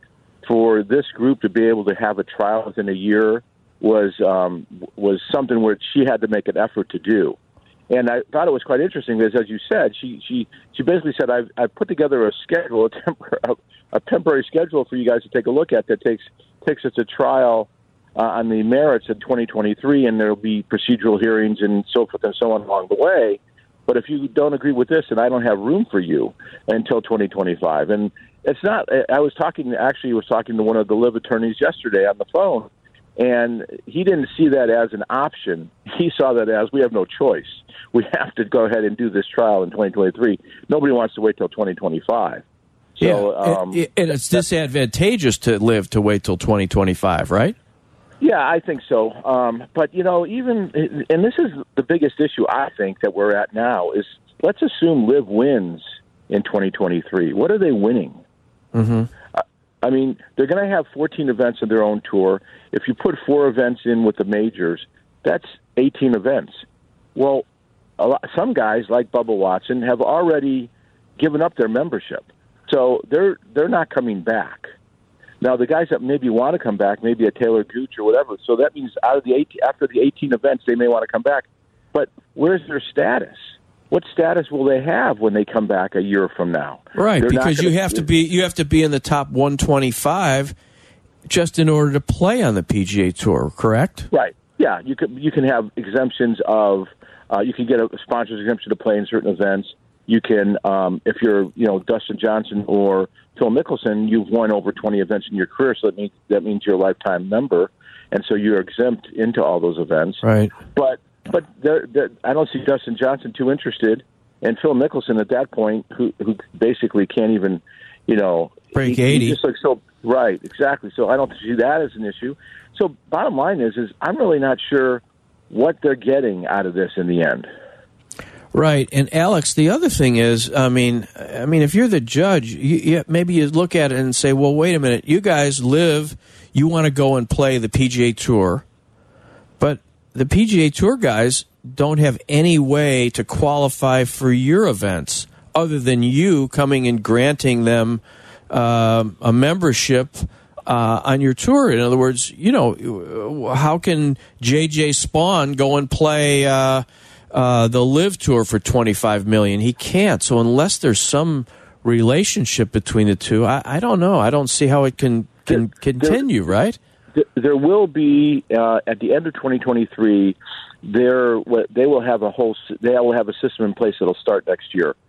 for this group to be able to have a trial within a year was um, was something where she had to make an effort to do. And I thought it was quite interesting because, as you said, she she she basically said, "I've I've put together a schedule, a, tempor- a, a temporary schedule for you guys to take a look at that takes takes us to trial uh, on the merits in 2023, and there'll be procedural hearings and so forth and so on along the way. But if you don't agree with this, then I don't have room for you until 2025. And it's not. I was talking actually was talking to one of the LIV attorneys yesterday on the phone, and he didn't see that as an option. He saw that as we have no choice. We have to go ahead and do this trial in 2023. Nobody wants to wait till 2025. So, yeah, um, and, and it's disadvantageous to LIV to wait till 2025, right? Yeah, I think so. Um, but you know, even and this is the biggest issue I think that we're at now is let's assume LIV wins in 2023. What are they winning? Mm-hmm. I mean, they're going to have 14 events on their own tour. If you put four events in with the majors, that's 18 events. Well, lot, some guys like Bubba Watson have already given up their membership. So they're they're not coming back. Now the guys that maybe want to come back, maybe a Talor Gooch or whatever. So that means out of the 18, after the 18 events, they may want to come back. But where's their status? What status will they have when they come back a year from now? Right, They're because you have to be you have to be in the top 125 just in order to play on the PGA Tour, correct? Right. Yeah, you can you can have exemptions of uh, you can get a sponsor's exemption to play in certain events. You can, um, if you're you know Dustin Johnson or Phil Mickelson, you've won over 20 events in your career, so that means that means you're a lifetime member, and so you're exempt into all those events. Right. But but they're, they're, I don't see Dustin Johnson too interested, and Phil Mickelson at that point, who who basically can't even, you know, Break he- 80. He just looks so right, exactly. So I don't see that as an issue. So bottom line is, is I'm really not sure what they're getting out of this in the end. Right, and Alex, the other thing is, I mean, I mean, if you're the judge, you, you, maybe you look at it and say, "Well, wait a minute, you guys LIV, you want to go and play the PGA Tour, but the PGA Tour guys don't have any way to qualify for your events other than you coming and granting them um a membership." Uh, on your tour, in other words, you know, how can JJ Spaun go and play uh, uh, the Live Tour for twenty five million? He can't. So unless there's some relationship between the two, I, I don't know. I don't see how it can can There- continue. Right? Th- There will be uh, at the end of 2023. There, they will have a whole. They will have a system in place that'll start next year,